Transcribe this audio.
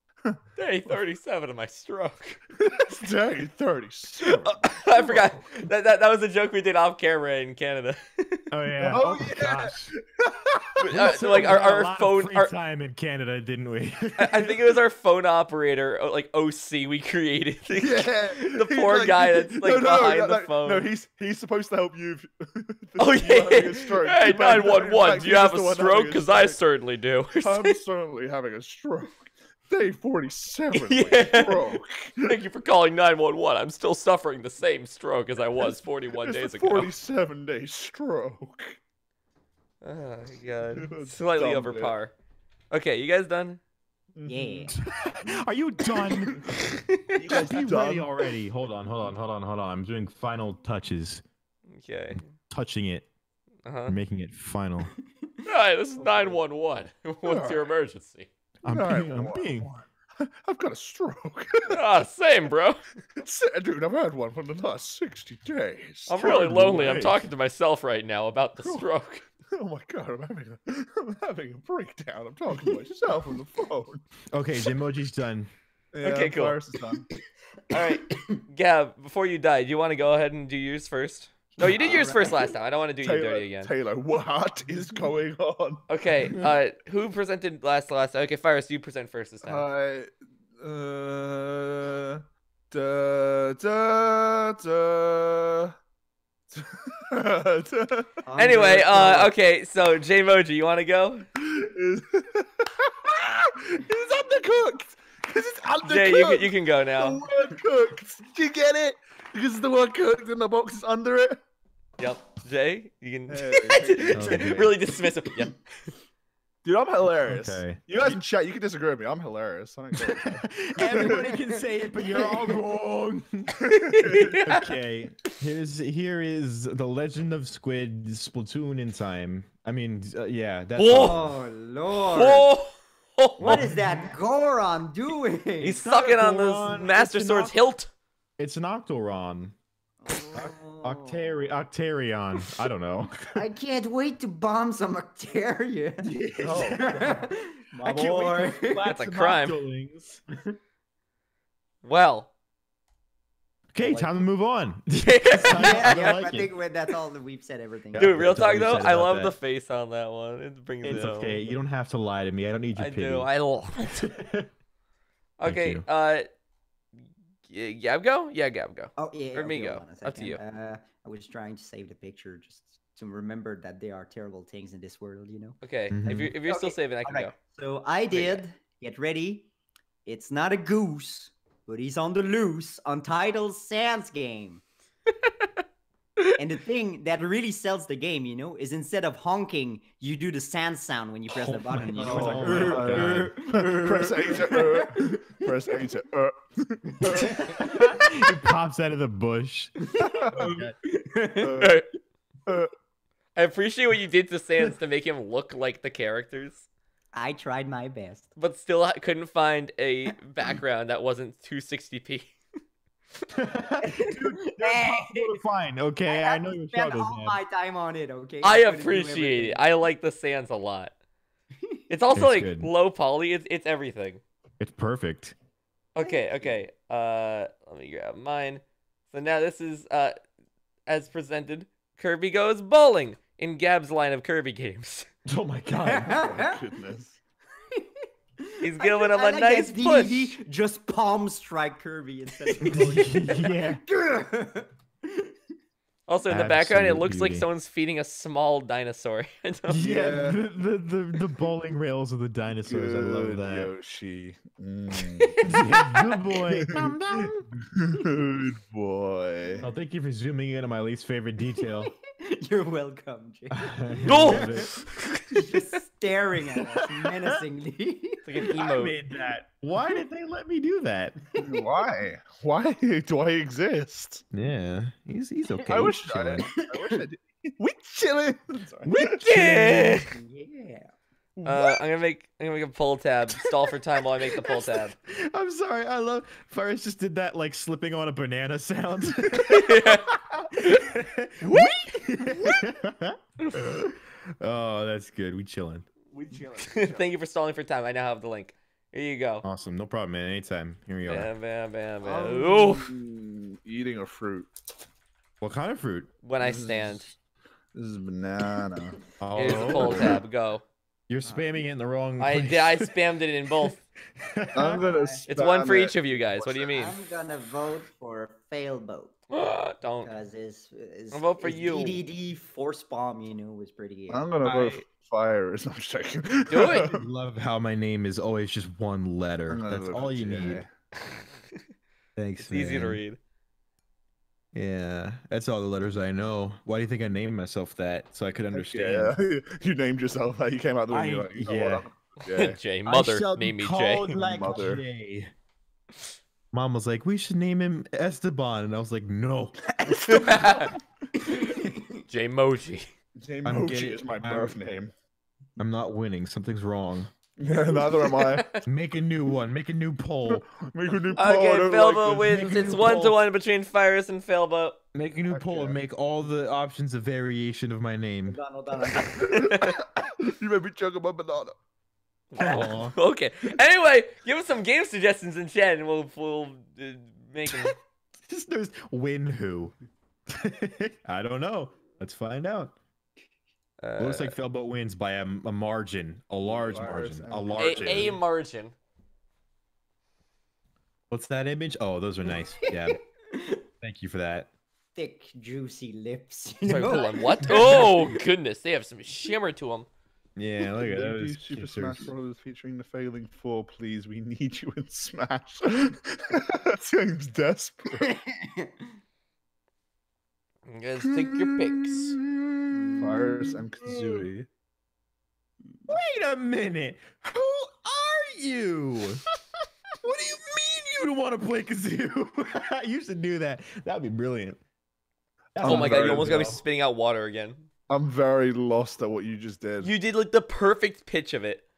Day 37 of my stroke. It's day 37. I forgot that, that that was a joke we did off camera in Canada. Oh yeah. Oh, Oh, yeah. gosh. Uh, so, like our, We a our lot of phone free our, time in Canada, didn't we? I I think it was our phone operator, uh, like OC, we created. Yeah, The he's poor guy that's, like, behind the no, phone. No, he's he's supposed to help you. If, if Oh you yeah. a stroke. Hey, In fact- in 911, do you have a stroke? Because I certainly do. I'm certainly having a stroke. Day 47. my Yeah. Stroke. Thank you for calling 911. I'm still suffering the same stroke as I was 41 It's days a ago. 47 day stroke. Oh, God. Slightly dumb, over dude. par. Okay, you guys done? Yeah. Are you done? You guys Be ready already. Hold on, hold on, hold on, hold on. I'm doing final touches. Okay. Touching it, Uh-huh. making it final. All right, this is 911. What's your emergency? I'm being, I'm 911. being. I've got a stroke. Ah, same, bro. S- Dude, I've had one for the last 60 days. I'm really Good lonely. I'm talking to myself right now about the stroke. Oh my god, I'm having a, I'm having a breakdown. I'm talking to myself on the phone. Okay, the emoji's done. Okay, cool. Fyrus is done. All right, Gab, before you die, do you want to go ahead and do yours first? No, you did yours first last time. I don't want to do you dirty again. Taylor, what is going on? Okay, uh, who presented last last? Okay, Fyrus, you present first this time. Uh, uh, da, da, da. anyway, uh, okay, so Jaymoji, you want to go? Is- He's undercooked. Because it's undercooked. Jay, you can, you can go The now. word cooked. Do you get it? Because the word cooked and the box is under it. Yep, Jay, you can Hey, okay. really dismissive. Yep. Dude, I'm hilarious. Okay. You guys in chat, you can disagree with me. I'm hilarious. I. Everybody can say it, but you're all wrong. okay, here's here is the Legend of Squid Splatoon in time. I mean, uh, yeah, that's Whoa. Oh lord. Whoa! What is that Goron doing? He's not sucking on Goron, this Master Sword's hilt. It's an Octoron. Oh. Octari- Octarion. I don't know. I can't wait to bomb some Octarian. My I can't wait to boy. That's a crime. Well. Okay, time to move on. Yeah, I yeah, like I think that's all that we've said. Everything. Yeah. real talk though, I love that. the face on that one. It brings It's it home. okay. You don't have to lie to me. I don't need your I pity. do. I love it. Okay, uh, y- Gab go? Yeah, Gab go. Oh yeah. Or me go. hold on a Up to you. Uh, I was trying to save the picture just to remember that there are terrible things in this world. You know. Okay, if Mhm. you're if you're still saving, I can Alright, go. So I did. Get ready. It's not a goose, but he's on the loose. Untitled Sans game. and the thing that really sells the game, you know, is instead of honking, you do the sand sound when you press Oh the button. You know, it's like, "Er, Oh Press A to uh, press A to uh. it pops out of the bush. uh, uh. I appreciate what you did to Sans to make him look like the characters, I tried my best. but still I couldn't find a background that wasn't 260p. Dude, they're impossible to find. Okay, I had know to your spend all man. my time on it. Okay. I appreciate it. I like the sands a lot. It's also It's like good. low poly. It's it's everything. It's perfect. Okay, okay. Uh, let me grab mine. So now this is uh, as presented. Kirby goes bowling in Gab's line of Kirby games. Oh my god. Oh, goodness. He's giving just- him I a like nice that push. DVD Just palm strike Kirby instead of yeah. Also in the background, it Absolute looks like someone's feeding a small dinosaur. Yeah, Yeah. The, the, the, the bowling rails of the dinosaurs. I love that. Yoshi. Mm. Yeah, good boy. Good boy. Oh, thank you for zooming in on my least favorite detail. You're welcome, Jay. I No! Love it. He's just staring at us menacingly. It's like an I made that. Why did they let me do that? Why? Why do I exist? Yeah, he's he's okay. I wish I. I wish I did. We chilling. We Yeah. yeah. Uh, I'm gonna make I'm gonna make a pull tab. Stall for time while I make the pull tab. I'm sorry. I love. Forrest just did that like slipping on a banana sound. oh, that's good. We chilling. We chilling. Thank you for stalling for time. I now have the link. Here you go. Awesome. No problem, man. Anytime. Here we are. Bam, bam, bam, bam. Um, Eating a fruit. What kind of fruit? When I This is- stand. This is banana. Oh, Here's the pull tab. Go. You're spamming it in the wrong. I place. did. I spammed it in both. I'm gonna. It's one for spam each of you guys. What do you mean? I'm gonna vote for Failboat Don't. because his, his I'll vote for you. DDD force bomb, you know, was pretty. I'm gonna vote I- for fire. No, I'm. Do it. I love how my name is always just one letter. That's all you J. need. Thanks. It's easy to read. Yeah, that's all the letters I know. Why do you think I named myself that? So I could understand. Yeah, you named yourself. that. You came out the I- window. Like, you know yeah. what, yeah. Jay, mother, shall name me Jay. like Mother. Jay. Mom was like, "We should name him Esteban," and I was like, "No." Jaymoji. Jay I'm Mochi getting- is my I'm- birth name. I'm not winning. Something's wrong. Yeah, neither am I. Make a new one. Make a new poll. Make a new poll. Okay, don't like wins. It's new one to one between Fyrus and Failboat. Make a new poll and make all the options a variation of my name. Hold on, hold on, hold on. this. you made me choke on my banana. Aw. okay. Anyway, give us some game suggestions in chat, and we'll we'll uh, make them. Just there's win who. I don't know. Let's find out. Uh, It looks like Failboat wins by a, a margin, a large Large margin, a large. a, a margin. What's that image? Oh, those are nice. Yeah. Thank you for that. Thick, juicy lips. Sorry, know? hold on. What? Oh goodness, they have some shimmer to them. Yeah, look at Will those. Super kissers. Smash Bros. featuring the Failing Four, please. We need you in Smash. that seems desperate. You guys take your picks. Fyrus mm, and mm. Kazooie. Wait a minute. Who are you? what do you mean you don't want to play kazoo? you should do that. That would be brilliant. That Oh my god, you very almost got me well. spitting out water again. I'm very lost at what you just did. You did like the perfect pitch of it.